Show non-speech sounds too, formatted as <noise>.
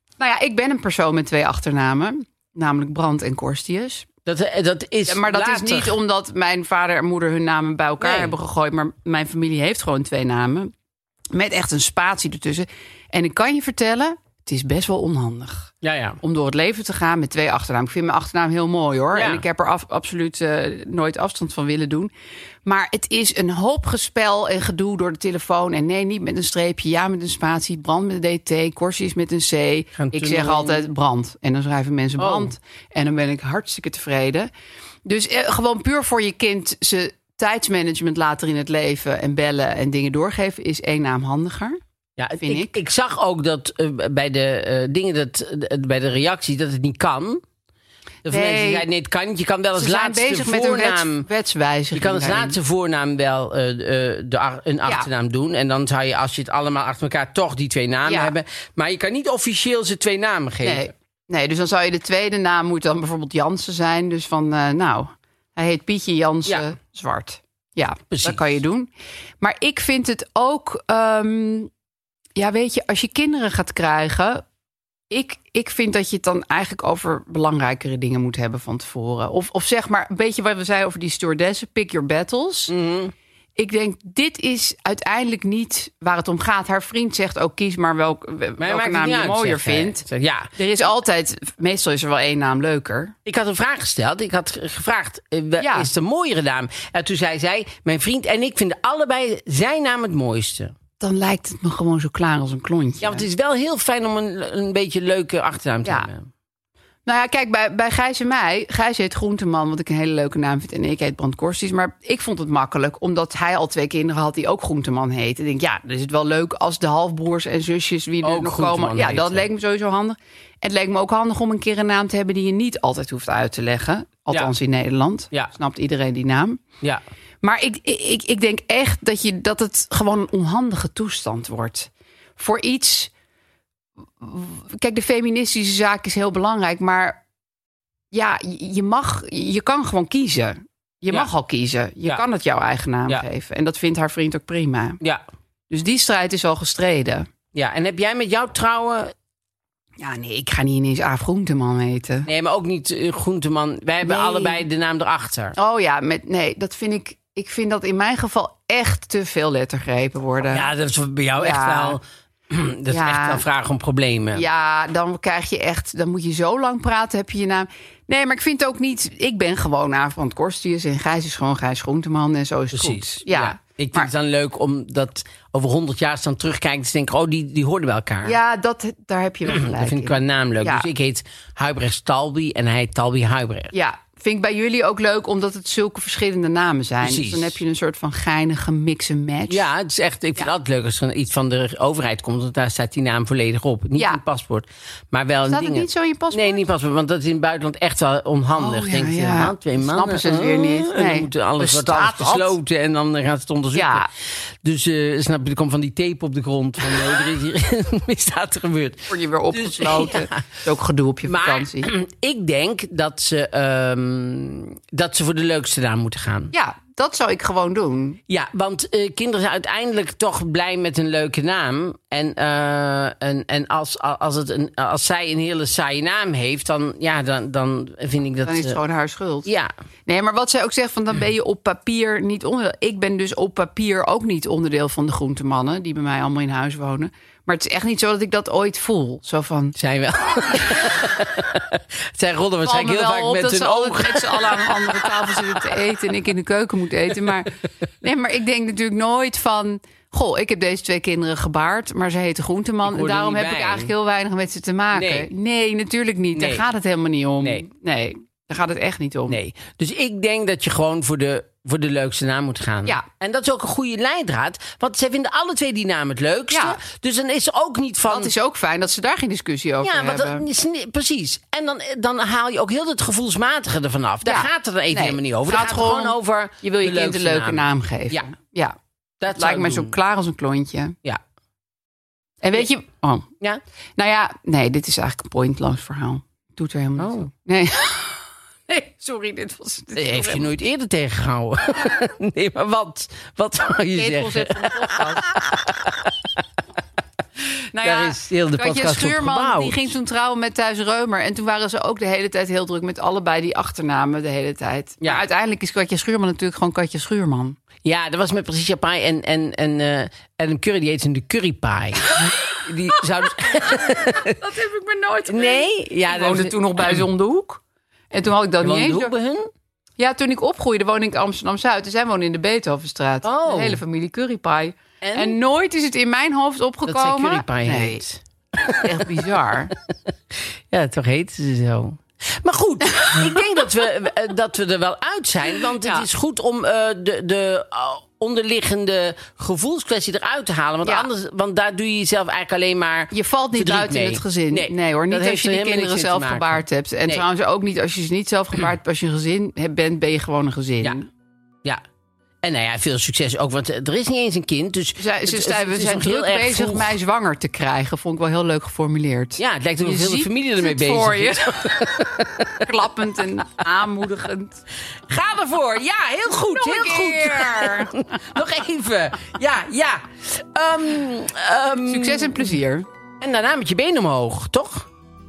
Nou ja, ik ben een persoon met twee achternamen. Namelijk Brand en Korstius. dat, eh, dat is Ja, Maar dat is later. niet omdat mijn vader en moeder hun namen bij elkaar Nee. hebben gegooid. Maar mijn familie heeft gewoon twee namen. Met echt een spatie ertussen. En ik kan je vertellen, het is best wel onhandig. Ja, ja. Om door het leven te gaan met twee achternamen. Ik vind mijn achternaam heel mooi hoor. Ja. En ik heb er af- absoluut eh, nooit afstand van willen doen. Maar het is een hoop gespel en gedoe door de telefoon. En nee, niet met een streepje. Ja, met een spatie. Brand met een DT. Korsius met een C. Gaan ik zeg tunnelen. altijd brand. En dan schrijven mensen Oh. brand. En dan ben ik hartstikke tevreden. Dus eh, gewoon puur voor je kind ze tijdsmanagement later in het leven en bellen en dingen doorgeven is één naam handiger. Ja, het- vind ik, ik. ik. zag ook dat eh, bij de eh, dingen, dat, eh, bij de reactie, dat het niet kan. Of Nee. mensen die zeiden, nee, het kan niet. Je kan wel als Ze zijn laatste bezig met een voornaam... wets, wetswijziging. je kan als daarin. laatste voornaam wel eh, eh, de, ar- een achternaam doen. En dan zou je, als je het allemaal achter elkaar, toch die twee namen Ja. hebben. Maar je kan niet officieel ze twee namen geven. Nee. nee, dus dan zou je de tweede naam moet dan bijvoorbeeld Jansen zijn. Dus van, eh, nou, hij heet Pietje Jansen Ja. Zwart. Ja, Precies. dat kan je doen. Maar ik vind het ook, ehm, ja, weet je, als je kinderen gaat krijgen. Ik, ik vind dat je het dan eigenlijk over belangrijkere dingen moet hebben van tevoren. Of, of zeg maar, een beetje wat we zeiden over die stewardessen, pick your battles. Mhm. Ik denk, dit is uiteindelijk niet waar het om gaat. Haar vriend zegt ook, kies maar welk, Maar welke maakt het naam niet je uit, mooier zegt hij. vindt. Zegt, Ja, Er is altijd, meestal is er wel één naam leuker. Ik had een vraag gesteld. Ik had ge- gevraagd, eh, wel- Ja. is de mooiere naam? En toen zei zij, mijn vriend en ik vinden allebei zijn naam het mooiste. Dan lijkt het me gewoon zo klaar als een klontje. Ja, want het is wel heel fijn om een, een beetje leuke achternaam te Ja. hebben. Nou ja, kijk, bij, bij Gijs en mij... Gijs heet Groenteman, wat ik een hele leuke naam vind. En ik heet Brand Korsties. Maar ik vond het makkelijk, omdat hij al twee kinderen had... die ook Groenteman heet. En ik denk, ja, dan is het wel leuk als de halfbroers en zusjes... wie er Ook nog Groenteman komen. Ja, heet, dat hè? leek me sowieso handig. Het leek me ook handig om een keer een naam te hebben... die je niet altijd hoeft uit te leggen. Althans in Nederland. Ja. Snapt iedereen die naam. Ja. Maar ik, ik, ik denk echt dat, je, dat het gewoon een onhandige toestand wordt. Voor iets. Kijk, de feministische zaak is heel belangrijk, maar ja, je je mag, je kan gewoon kiezen. Je Ja. mag al kiezen. Je Ja. kan het jouw eigen naam Ja. geven. En dat vindt haar vriend ook prima. ja. Dus die strijd is al gestreden. Ja, en heb jij met jouw trouwen... Ja, nee, ik ga niet ineens Aaf Groenteman heten. Nee, maar ook niet eh, Groenteman. Wij hebben Nee. allebei de naam erachter. Oh ja, met, nee, dat vind ik. Ik vind dat in mijn geval echt te veel lettergrepen worden. Ja, dat is bij jou echt Ja. wel... <clears throat> Dat is Ja. echt wel vragen om problemen. Ja, dan krijg je echt, dan moet je zo lang praten, heb je je naam. Nee, maar ik vind het ook niet. Ik ben gewoon Aafbrand Korstius en Gijs is gewoon Gijs Groenteman en zo is het Precies. goed. Ja. Ik vind Maar- het dan leuk om dat over honderd jaar als je dan terugkijken... te denken, oh, die, die hoorden bij elkaar. Ja, dat, daar heb je wel gelijk Dat vind ik qua in. naam leuk. Ja. Dus ik heet Huibrecht Talbi en hij heet Talbi Huibrecht. Ja, vind ik bij jullie ook leuk, omdat het zulke verschillende namen zijn. Precies. Dus dan heb je een soort van geinige mix en match. Ja, het is echt, ik vind het altijd leuk als er iets van de overheid komt. Want daar staat die naam volledig op. Niet Ja. in het paspoort, maar wel in Staat dingen. het niet zo in je paspoort? Nee, niet paspoort, want dat is in het buitenland echt wel onhandig. Oh, ja, Denk je, ja. man, twee Dan mannen. snappen ze het weer niet. oh, en dan Nee. moeten alles wordt Bestaat alles dat? gesloten en dan gaan ze het onderzoeken. Ja. Dus eh, snap je, er komt van die tape op de grond. Van, eh, er is hier <laughs> een misdaad gebeurd. Word je weer opgesloten. Dus, <laughs> ja. Dat is ook gedoe op je Maar <clears throat> vakantie. ik denk dat ze, ehm, dat ze voor de leukste naam moeten gaan. Ja, dat zou ik gewoon doen. Ja, want eh, kinderen zijn uiteindelijk toch blij met een leuke naam. En, eh, en, en als, als, het een, als zij een hele saaie naam heeft, dan, ja, dan, dan vind ik dat. Dan is het eh, gewoon haar schuld. ja, Nee, maar wat zij ook zegt, van dan ben je op papier niet onderdeel. Ik ben dus op papier ook niet onderdeel van de groentemannen... die bij mij allemaal in huis wonen. Maar het is echt niet zo dat ik dat ooit voel. Zo van... zijn wel. <laughs> zij rollen Val me waarschijnlijk heel wel op vaak met dat ze hun altijd ogen. met z'n allen aan een andere tafel zitten te eten... en ik in de keuken moet eten. Maar, nee, maar ik denk natuurlijk nooit van... Goh, ik heb deze twee kinderen gebaard, maar ze heten Groenteman. Ik En hoor er daarom niet heb ik bij. eigenlijk heel weinig met ze te maken. Nee. Nee, natuurlijk niet. Nee. Daar gaat het helemaal niet om. Nee. nee. Daar gaat het echt niet om. Nee. Dus ik denk dat je gewoon voor de, voor de leukste naam moet gaan. Ja. En dat is ook een goede leidraad. Want zij vinden alle twee die naam het leukste. Ja. Dus dan is er ook niet van... Dat is ook fijn dat ze daar geen discussie over ja, want hebben. dat is niet- precies. En dan, eh, dan haal je ook heel het gevoelsmatige ervan af. Daar Ja. gaat het dan even Nee, helemaal niet over. het Het gaat gaat gewoon gewoon- over... Je wil je de kind een leukste leuke naam geven. Ja. ja. Dat Het zou lijkt ik mij zo doen. klaar als een klontje. Ja. En weet je... Oh, Ja? nou ja, nee, dit is eigenlijk een pointloos verhaal. Doet er helemaal Oh. niet toe. Nee. <laughs> nee, sorry, dit was... Dit Nee, was heeft je helemaal- nooit eerder tegengehouden. <laughs> nee, maar wat? Wat zou je Dit zeggen? concept van de podcast. <laughs> nou Daar ja, is heel de Katja podcast op Schuurman gebouwd. die ging toen trouwen met Thijs Reumer. En toen waren ze ook de hele tijd heel druk met allebei die achternamen de hele tijd. Ja. Ja, uiteindelijk is Katja Schuurman natuurlijk gewoon Katja Schuurman. Ja, dat was met Patricia Pai en, en, en eh, Adam Curry. Die heette de Curry <laughs> Pie. die zou dus... Dat heb ik me nooit Nee? Ja, Ik dat woonde is- toen nog <clears throat> bij ze om de hoek. En toen had ik dat Je niet woonde eens. ook bij hun? Ja, toen ik opgroeide woonde ik in Amsterdam-Zuid. En zij woonde in de Beethovenstraat. Oh. De hele familie currypie. En? En? nooit is het in mijn hoofd Dat zij opgekomen. Curry Pie nee, heet. <laughs> echt bizar. Ja, toch heette ze zo. Maar <laughs> goed, ik denk dat we, eh, dat we er wel uit zijn. Want het Ja. is goed om eh, de, de eh, onderliggende gevoelskwestie eruit te halen. Want, Ja. anders, want daar doe je jezelf eigenlijk alleen maar... Je valt niet Verdriet uit mee. in het gezin. Nee, Nee, hoor, dat niet heeft als je er die helemaal kinderen niks mee te zelf maken. gebaard hebt. En Nee. trouwens ook niet als je ze niet zelf gebaard hebt. Als je een gezin hebt- bent, ben je gewoon een gezin. Ja. Ja. En nou ja, veel succes ook, want eh, er is niet eens een kind. Dus Zij- ze het- zijn- het we is zijn nog druk erg bezig vroeg. mij zwanger te krijgen. Vond ik wel heel leuk geformuleerd. Ja, het lijkt ook Je of heel de ziet familie ermee het bezig voor is. je. <laughs> Klappend en aanmoedigend. Mm. Ga ervoor. Ja, heel goed. Nog heel een goed. <laughs> Nog even. Ja, ja. Ehm, ehm, Succes en plezier. En daarna met je benen omhoog, toch?